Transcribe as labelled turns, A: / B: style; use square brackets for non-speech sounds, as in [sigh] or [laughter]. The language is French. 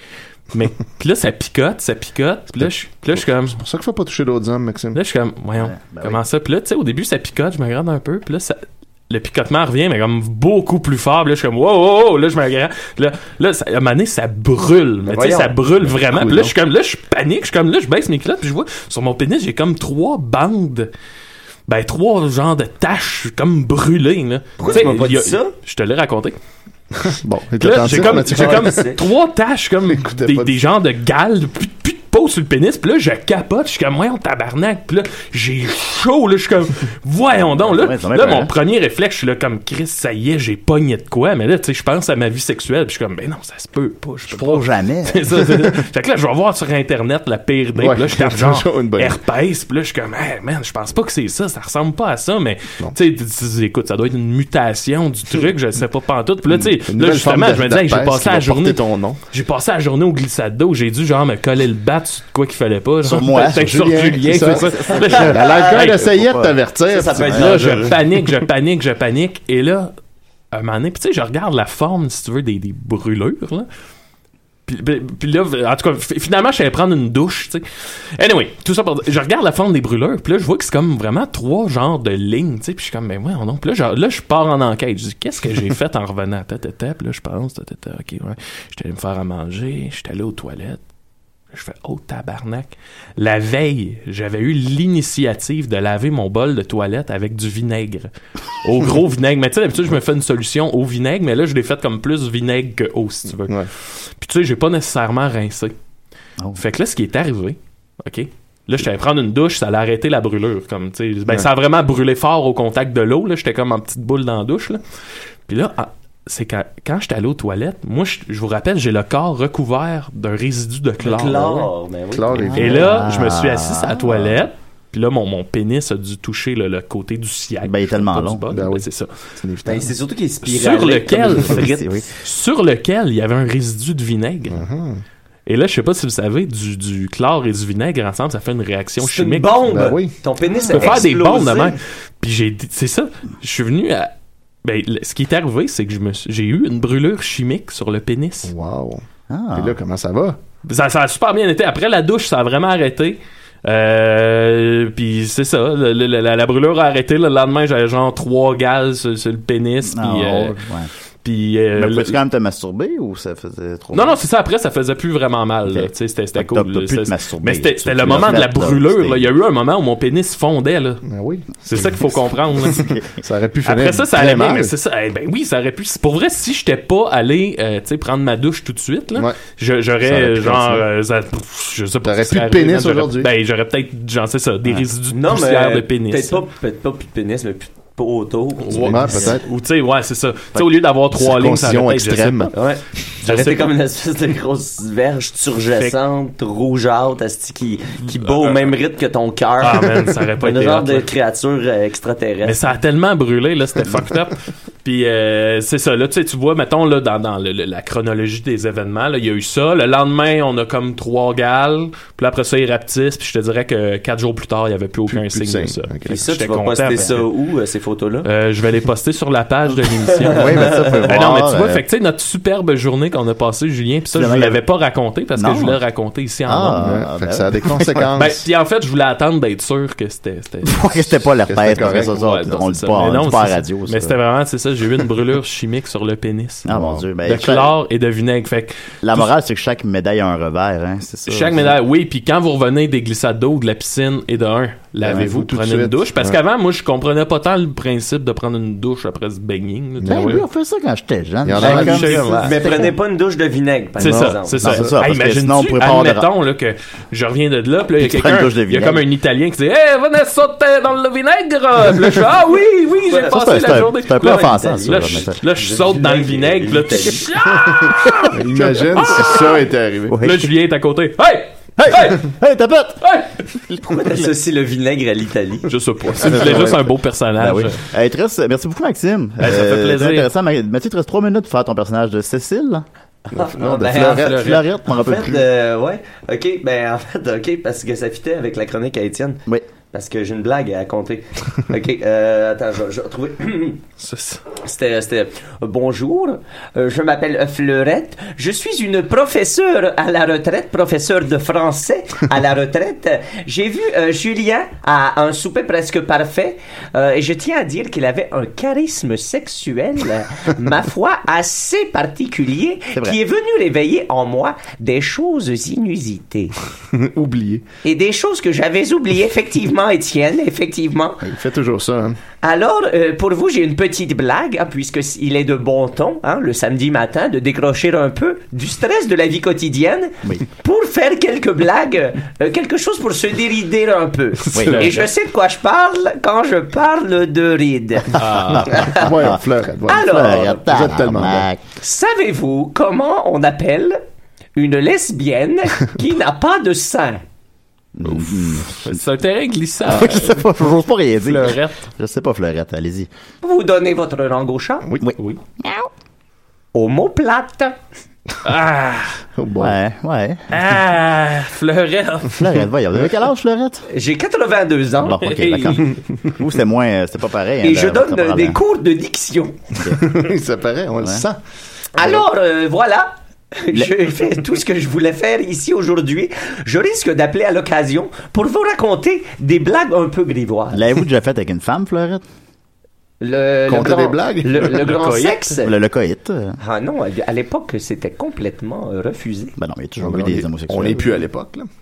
A: Mais [laughs] puis là, ça picote, ça picote. Puis là, je, puis là, je suis comme...
B: C'est pour ça qu'il faut pas toucher d'autres hommes,
A: [laughs]
B: Maxime.
A: Là, je suis comme, voyons,
C: ben
A: comment ça? Puis là, tu sais, au début, ça picote, je me regarde un peu. Puis là, ça- le picotement revient, mais comme beaucoup plus fort. Puis là, je suis comme, wow, wow, wow. Là, je me regarde. Là, là ça, à un moment donné, ça brûle. Mais tu sais,
D: Ben voyons.
A: ça brûle vraiment. Puis là,
B: non.
A: je suis comme, là, je panique. Je suis comme, là, je baisse mes culottes. Puis je vois, sur mon pénis, j'ai comme trois bandes. Ben, trois genres de taches, comme brûlées, là.
D: Pourquoi
A: Tu sais,
D: tu m'as pas
A: il y a-
D: dit ça?
A: Je te l'ai raconté.
B: Bon, il
A: Puis là, j'ai comme,
B: Mathieu.
A: j'ai comme
D: C'est-
A: trois taches, comme
B: Écoutez
A: des,
B: pas
A: des
B: du-
A: genres de galles, plus, plus de peau sur le pénis. Puis là, je capote, je suis comme, voyons, tabarnak. Puis là, j'ai chaud, là, je suis comme, voyons donc. Là,
C: Ouais, c'est même
A: là
C: pas, hein.
A: mon premier réflexe, je suis là, comme, Chris, ça y est, j'ai pogné de quoi. Mais là, tu sais, je pense à ma vie sexuelle. Puis je suis comme, ben non, ça se peut pas. Je peux
C: Pour
A: pas.
C: jamais.
A: [laughs] C'est ça, c'est ça. Fait que là, je vais voir sur Internet la pire idée.
B: Ouais,
A: là, je
B: [laughs]
A: tape
B: c'est
A: genre
B: toujours une bonne idée.
A: herpès. Puis là, je suis comme, hey, man, je pense pas que c'est ça. Ça ressemble pas à ça. Mais, tu sais, tu dis, écoute, ça doit être une
B: [laughs]
A: mutation du truc. Je sais pas pantoute. Puis là, tu sais,
B: Une
A: là,
B: nouvelle forme
A: justement, je me dis, hey, j'ai
B: d'herpès qui
A: passé
B: va
A: la journée.
B: porter ton nom.
A: J'ai passé la journée au glissade d'eau. J'ai dû, genre, me coller le bat sur quoi qu'il fallait pas. genre,
C: Sur moi,
A: [laughs] peut-être
B: sur Julien, c'est
A: c'est ça.
B: ça.
A: Là, je-
B: L'alcool
A: Hey,
B: essayait de
C: pas-
B: t'avertir.
D: ça, ça peut être
A: là,
D: dangereux.
A: je panique, je panique, je panique. Et là, à un moment donné, puis tu sais, je regarde la forme, si tu veux, des, des brûlures, là. Puis, puis- puis là, en tout cas, fi- finalement, je suis allé prendre une douche, tu sais. Anyway, tout ça pour dire- je regarde la forme des brûlures, puis là, je vois que c'est comme vraiment trois genres de lignes, tu sais. Puis je suis comme, mais ouais, non. Puis là, je, là, je pars en enquête. Je dis, qu'est-ce que j'ai fait en revenant? Ta, ta, ta. Puis là, je pense, ta, ta, ta, ok, ouais. J'étais allé me faire à manger, j'étais allé aux toilettes. Je fais oh tabarnak. La veille, j'avais eu l'initiative de laver mon bol de toilette avec du vinaigre. Au gros vinaigre. Mais tu sais, d'habitude, je me fais une solution au vinaigre, mais là, je l'ai fait comme plus vinaigre que eau, si tu veux.
B: Ouais.
A: Puis tu sais, j'ai pas nécessairement rincé. Fait que là, ce qui est arrivé, OK? Là, j'étais allé prendre une douche, ça allait arrêter la brûlure. Comme, tu sais. ben, Ça a vraiment brûlé fort au contact de l'eau. là. J'étais comme en petite boule dans la douche. Là. Puis là, ah, c'est quand, quand j'étais allé aux toilettes, moi, je, je vous rappelle, j'ai le corps recouvert d'un résidu de chlore.
D: Chlore, ben oui.
B: Claire et-
A: Et là,
C: Ah.
A: je me suis assis à la toilette. Puis là, mon, mon pénis a dû toucher le, le côté du siège.
C: Ben, il est tellement
A: pas du
C: long.
A: bol,
B: Ben
A: mais
B: oui.
A: c'est ça.
B: C'est
D: Ben,
B: inévitable.
D: c'est surtout qu'il est spiralé.
A: Sur lequel,
C: C'est- oui.
A: sur lequel il y avait un résidu de vinaigre.
B: Mhm.
A: Et là, je sais pas si vous savez, du, du chlore et du vinaigre ensemble, ça fait une réaction
D: C'est une
A: chimique.
D: bombe.
B: Ben oui.
D: Ton pénis
A: Tu peux
D: a
A: faire des bombes de
D: explosé.
A: même. Puis j'ai dit- c'est ça, je suis venu à ben, le- ce qui est arrivé, c'est que je me suis- j'ai eu une brûlure chimique sur le pénis.
B: Wow.
C: Ah.
B: Et là, comment ça va?
A: Ça, ça a super bien été. Après la douche, ça a vraiment arrêté. Euh, puis c'est ça, le- le- la, la brûlure a arrêté. Le lendemain, j'avais genre trois gaz sur, sur le pénis.
C: Ah,
A: puis, euh,
C: ouais.
A: Puis euh,
C: Mais
A: le-
C: peux-tu quand même te masturber ou ça faisait trop [laughs]
A: non, non, c'est ça. Après, ça faisait plus vraiment mal. là.
C: Ok.
A: Tu sais, C'était c'était
C: Fait que t'as-
A: cool.
C: t'as
A: là.
C: plus de
A: C'est-
C: masturber.
A: Mais c'était
C: Tu-
A: c'était
C: tu
A: le
C: l'as
A: moment de
C: fait,
A: la
C: là.
A: brûlure. là.
C: C'était-
A: Il y a eu un moment où mon pénis fondait. là.
B: Ben oui.
A: C'est ça
C: [laughs]
A: qu'il faut comprendre. là.
B: Ça aurait pu finir.
A: Après ça, ça
B: très
A: allait bien,
B: mal.
A: mais c'est ça. Eh ben oui, ça aurait pu. Pour vrai, si j'étais pas allé, euh, tu sais, prendre ma douche tout de suite, là,
B: Ouais.
A: je-
B: Ça aurait
A: j'aurais
B: pu
A: genre,
B: continuer.
A: euh, ça- pff, je sais pas.
B: T'aurais
A: ce qui
B: plus de
A: serait arrivé,
B: pénis
A: man, j'aurais-
B: aujourd'hui.
A: Ben j'aurais peut-être, j'en sais ça, des résidus de
D: Non, mais. euh,
A: poussière de pénis.
D: Peut-être
A: là.
D: pas, peut-être pas plus de pénis, mais plus de peau autour. du
B: Ouais,
D: pénis.
B: peut-être.
A: Ou tu sais, ouais, c'est ça. Tu sais, au lieu d'avoir trois lignes, ça
B: Circoncision
A: aurait peut-être- je
B: extrême.
A: sais
D: Ouais.
A: Je sais
D: J'aurais
A: pas.
D: comme une espèce de grosse verge turgescente, rougeâtre, asti, qui, qui bat au même rythme que ton cœur.
A: Euh, Ah, man,
D: [laughs]
A: ça aurait pas
D: une
A: été
D: genre
A: hot,
D: de
A: là.
D: créature euh,
A: Mais
D: extraterrestre.
A: ça a tellement brûlé, là,
C: [laughs]
A: c'était fucked up. Puis euh, c'est ça, là, tu sais, tu vois, mettons, là, dans, dans le- le- la chronologie des événements, là, il y a eu ça. Le lendemain, on a comme trois gales. Puis là, après ça, ils rapetissent. Puis je te dirais que quatre jours plus tard, il n'y avait plus aucun
B: Plus- plus
A: signe de
B: sain.
A: ça.
B: Ok.
D: Et ça, tu
A: J'étais
D: vas
A: content, ben,
D: poster
A: mais-
D: ça où, euh, ces photos-là?
A: Euh, je vais les poster sur la page
C: [laughs]
A: de l'émission.
C: Oui, mais ça,
B: [laughs]
C: peut
A: Ah
C: voir.
A: non, mais tu vois,
C: euh,
A: fait que, tu sais, notre superbe journée qu'on a passée, Julien, puis ça, je
C: Finalement,
A: ne
C: il y
A: l'avais
C: avait-
A: pas raconté parce que
C: Non.
A: je voulais le raconter ici en ondes.
C: Ah,
B: [laughs] Ouais,
C: ah,
B: fait que
C: ben
B: ça a des
A: Ben,
B: conséquences.
A: puis en fait, je voulais attendre d'être sûr que c'était. c'était-
C: Pour que c'était pas la
B: C'était
C: tête,
B: correct.
C: parce que ça, ça,
A: Ouais, non,
C: on le dit
A: c'est ça.
C: pas,
A: Mais
C: on le
A: non,
C: dit pas à
A: c'est-
C: la radio.
A: Mais
C: ça.
A: c'était vraiment, c'est ça, j'ai eu une brûlure chimique sur le pénis.
C: Ah mon dieu, ben,
A: de
C: chaque-
A: chlore et de vinaigre. Fait que
C: la morale, c'est que chaque médaille a un revers, hein, c'est ça.
A: chaque
C: C'est-
A: médaille, oui, puis quand vous revenez des glissades d'eau, de la piscine et de un,
B: Lavez-vous
A: lavez-vous,
B: tout de
A: prenez
B: suite.
A: une douche. Parce
B: Ouais.
A: qu'avant, moi, je comprenais pas tant le principe de prendre une douche après se baigner. là, tu
C: Ben
A: sais.
C: oui, on fait ça quand j'étais jeune.
B: Il y en a
C: J'avais
B: même
C: comme-
A: chez-
C: Ouais.
D: Ah, Mais prenez pas une douche de vinaigre, par
A: C'est ça,
D: exemple.
A: c'est ça.
C: Ben c'est ça, parce que
A: imagine
C: sinon, on pourrait pas avoir de-
A: admettons là, que je reviens de là, puis là, il y a
C: Puis tu prends une
A: quelqu'un,
C: douche de
A: il y a
C: vinaigre.
A: comme un Italien qui dit « Hey, Vanessa, t'es dans le vinaigre! » Puis là, je fais « Ah oui, oui, j'ai
D: Ça,
A: passé
C: c'est
A: la
C: un-
A: journée. »
C: c'est un peu
A: Là,
C: offensant, ça,
A: Là,
C: là,
A: je-
C: mais
A: là, je saute dans le vinaigre, puis là, tu-
B: Imagine si ça était arrivé.
C: Ouais.
A: là, Julien est à côté. « Hey!
C: Hey,
A: Hey!
C: [laughs] hey, ta pète!
A: Hey! »
D: Pourquoi t'associes le vinaigre à l'Italie?
A: Je
C: [laughs]
A: sais pas. C'est juste un beau personnage.
C: Ben oui. Hey, te reste- merci beaucoup, Maxime.
A: Ah, Ben, ça fait
C: Euh,
A: plaisir.
C: c'est intéressant. Ma- Mathieu, il te reste trois minutes pour faire ton personnage de Cécile.
B: Non, de
D: Ben,
B: Florette.
A: Florette.
C: Florette, je m'en
D: En
C: rappelle
D: fait,
C: plus.
D: euh, ouais, ok, ben en fait, ok, parce que ça fitait avec la chronique à Étienne.
C: Oui.
D: Parce que j'ai une blague à raconter. ok, euh, attends, je vais- je vais retrouver. [clears throat]
A: C'est ça.
D: C'était, c'était bonjour. euh, je m'appelle Fleurette. Je suis une professeure à la retraite, professeure de français à la retraite. J'ai vu euh, Julien à un souper presque parfait euh, et je tiens à dire qu'il avait un charisme sexuel, [laughs] euh, ma foi, assez particulier,
C: C'est vrai.
D: qui est venu réveiller en moi des choses inusitées
B: Oublié.
D: et des choses que j'avais oubliées effectivement, Étienne, effectivement.
B: Il fait toujours ça. hein.
D: Alors, euh, pour vous, j'ai une petite blague, hein, puisque s- il est de bon ton, hein, le samedi matin, de décrocher un peu du stress de la vie quotidienne
C: Oui.
D: pour faire quelques blagues, euh, quelque chose pour se dérider un peu.
C: Oui.
D: Et je sais de quoi je parle quand je parle de rides.
B: Voyons, Florette. voyons.
A: Oh,
D: Alors,
C: Florette,
B: vous êtes tellement
C: tabarnak.
D: [laughs] Savez-vous comment on appelle une lesbienne qui n'a pas de sein
A: C'est un terrain glissant.
C: [laughs] Je sais pas, j'ose pas rien dire.
A: Fleurette.
C: Je sais pas, Fleurette, allez-y.
D: Vous donnez votre langue au chat
B: Oui.
A: Oui.
D: Homoplate.
A: Ah!
B: Oh, bon.
C: Ouais, ouais.
A: Ah! Fleurette!
C: Fleurette, voyons. Vous avez quel âge, Fleurette?
D: J'ai 82 ans.
C: Bon, ok, d'accord. Vous, c'était moins, euh, c'était pas pareil. hein,
D: Et je
C: dans
D: donne
C: votre
D: euh, des
C: parlant.
D: cours de diction.
B: [laughs] ça paraît, on le
C: Ouais.
B: sent.
D: Alors euh, voilà. [laughs] Je fais tout ce que je voulais faire ici aujourd'hui. Je risque d'appeler à l'occasion pour vous raconter des blagues un peu grivoises.
C: L'avez-vous déjà fait avec une femme, Fleurette?
D: Le, le
B: Compter
D: grand-
B: des blagues?
D: Le, le grand
A: coït.
D: sexe.
C: Le, le coït? euh,
D: Ah non, à l'époque, c'était complètement euh, refusé.
C: Ben non, mais il y a toujours
B: On
C: eu des
B: est-
C: homosexuels.
B: on n'est plus à l'époque. là.